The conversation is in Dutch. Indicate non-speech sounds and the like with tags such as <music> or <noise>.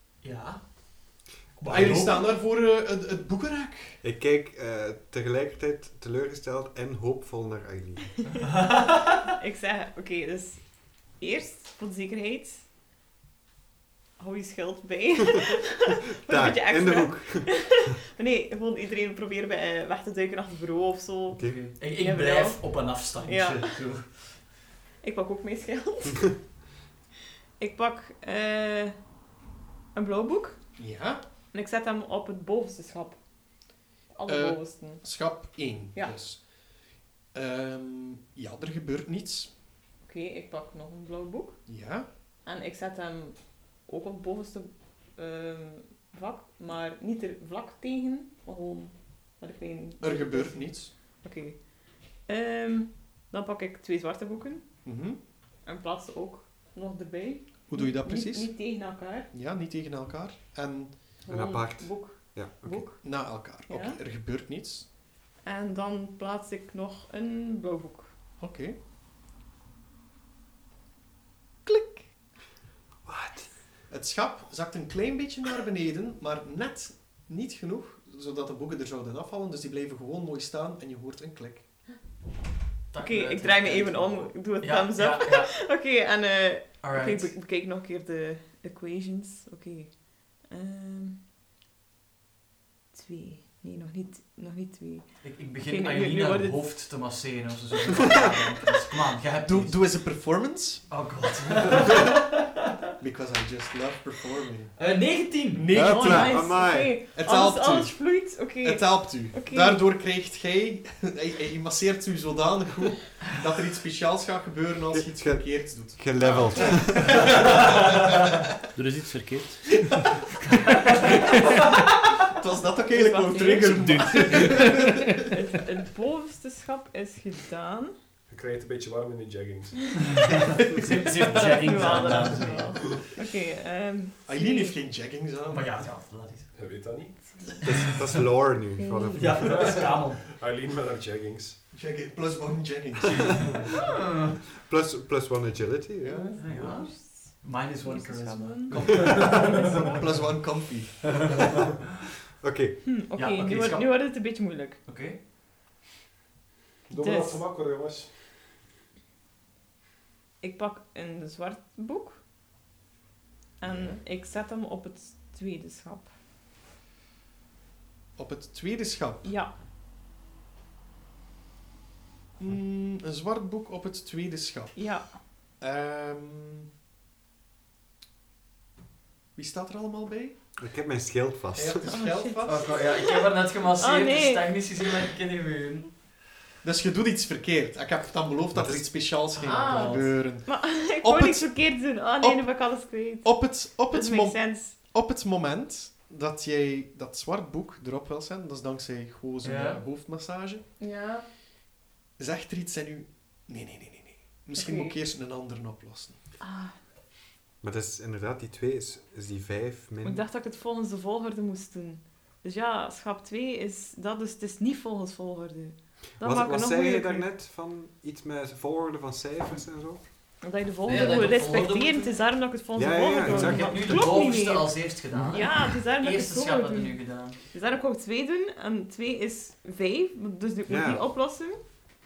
Ja. En jullie staan daar voor eh, het, het boekenraak. Ik kijk eh, tegelijkertijd teleurgesteld en hoopvol naar <laughs> Aileen. Ik zeg, oké, dus eerst, voor de zekerheid, hou je schild <laughs> bij. Voor een beetje Daar, in de extra. hoek. Maar nee, gewoon iedereen proberen bij, eh, weg te duiken achter het bureau of zo. Oké. Ik, ik Jawel. blijf op een afstandje. Ja. <laughs> Zo. Ik pak ook mijn <laughs> schild. ik pak eh, een blauw boek Ja. en ik zet hem op het bovenste schap. Alle Eh, bovenste. Schap 1. Ja. Dus. Ehm, ja, er gebeurt niets. Oké, ik pak nog een blauw boek Ja. en ik zet hem ook op het bovenste ehm, vlak, maar niet er vlak tegen, maar gewoon met een klein... Er gebeurt niets. Oké. Ehm, dan pak ik twee zwarte boeken Mhm. en plaats ze ook nog erbij. Hoe doe je dat Niet- niet- precies? Niet, tegen elkaar. Ja, niet tegen elkaar. En Gewoon apart. Boek, Ja, oké. boek. na elkaar. Ja. Oké, er gebeurt niets. En dan plaats ik nog een blauw boek. Oké. Klik. Het schap zakt een klein beetje naar beneden, maar net niet genoeg, zodat de boeken er zouden afvallen. Dus die blijven gewoon mooi staan en je hoort een klik. Dat Oké, geluid ik draai me heb even om. uitgevoerd. Ik doe het Ja, thumbs up. ja, ja. Oké, en eh oké, ik Alright. be- bekijk nog een keer de equations. Oké. Ehm, twee. Nee, nog niet, nog niet twee. Ik, ik Oké, begin nu- Aileen nu haar wordt het- hoofd te masseren of ze zo. <laughs> Kom aan, jij hebt Doe, iets. doe eens een performance. Oh god. <laughs> Because I just love performing. Eh 19! Nee, Ja, Oh, tla- nice. amai. Oké. Het Alles, helpt u. alles vloeit. Oké. Het helpt u. Oké. Daardoor krijgt gij, <laughs> hij, hij masseert u zodanig goed dat er iets speciaals gaat gebeuren als je iets Ge- verkeerds doet. Geleveld. Er is iets verkeerd. Het was dat ook eigenlijk wou Wat is triggeren. Het, het bovenste schap is gedaan. Je krijgt een beetje warm in de jeggings. Ze ze heeft jeggings aan, Wel, dames dames en en heren. Oké. ehm Aileen heeft geen jeggings aan. Maar ja, ja, dat is... Je weet dat niet. <laughs> Dat is, dat is lore nu. Wat een- Ja, dat is kanon. Aileen met haar jeggings. Jegging- plus one jeggings. Plus, plus one agility. Ja. Ah, Ja. Ja. Minus one charisma. Ah, <laughs> <laughs> Plus one comfy. Oké, Hm, Oké, Ja, oké, nu, wordt- schap. nu wordt het een beetje moeilijk. Oké. Doe maar Dus. wat gemakker, jongens. Ik pak een zwart boek en ik zet hem op het tweede schap. Op het tweede schap. Ja, Mm, een zwart boek op het tweede schap. ja. Ehm, wie staat er allemaal bij? ik heb mijn schild Hij vast. heeft dus Oh, geld shit. vast. Oh god, ja, ik heb haar net gemasseerd, Oh, nee. dus technisch gezien ben ik in de muur. Dus je doet iets verkeerd. Ik heb dan beloofd dat er iets speciaals ging Ah. gebeuren. Maar <laughs> ik Op wou het- niks verkeerd doen. Oh nee, op- nu ben ik alles kwijt. Op het, op Dat het makes moment... sense. op het moment dat jij dat zwart boek erop wil zetten, dat is dankzij gewoon zijn Ja. eh, hoofdmassage, Ja. zegt er iets in u... Nee, nee, nee, nee. nee. Misschien Oké. moet ik eerst een ander oplossen. Ah, Maar dat is inderdaad, die twee is, is die vijf min... maar ik dacht dat ik het volgens de volgorde moest doen. Dus ja, schap 2 is dat, dus het is niet volgens volgorde. Dat wat maakt het wat nog zei je moeilijker. daarnet van iets met volgorde van cijfers en zo? Dat je de Ja, dat je volgorde moet de volgorde respecteren. moet- Het is daarom dat ik het volgens Ja, de ja, ja, volgorde doe. exact. Ik Je Maar heb nu het de klopt niet bovenste meer. als eerst gedaan. hè. Ja, het Het is daarom dat ik het eerste schap volgorde hebben we doe. nu gedaan. Dus daar heb ik ook twee doen. En twee is vijf, dus ik moet Ja. die oplossen.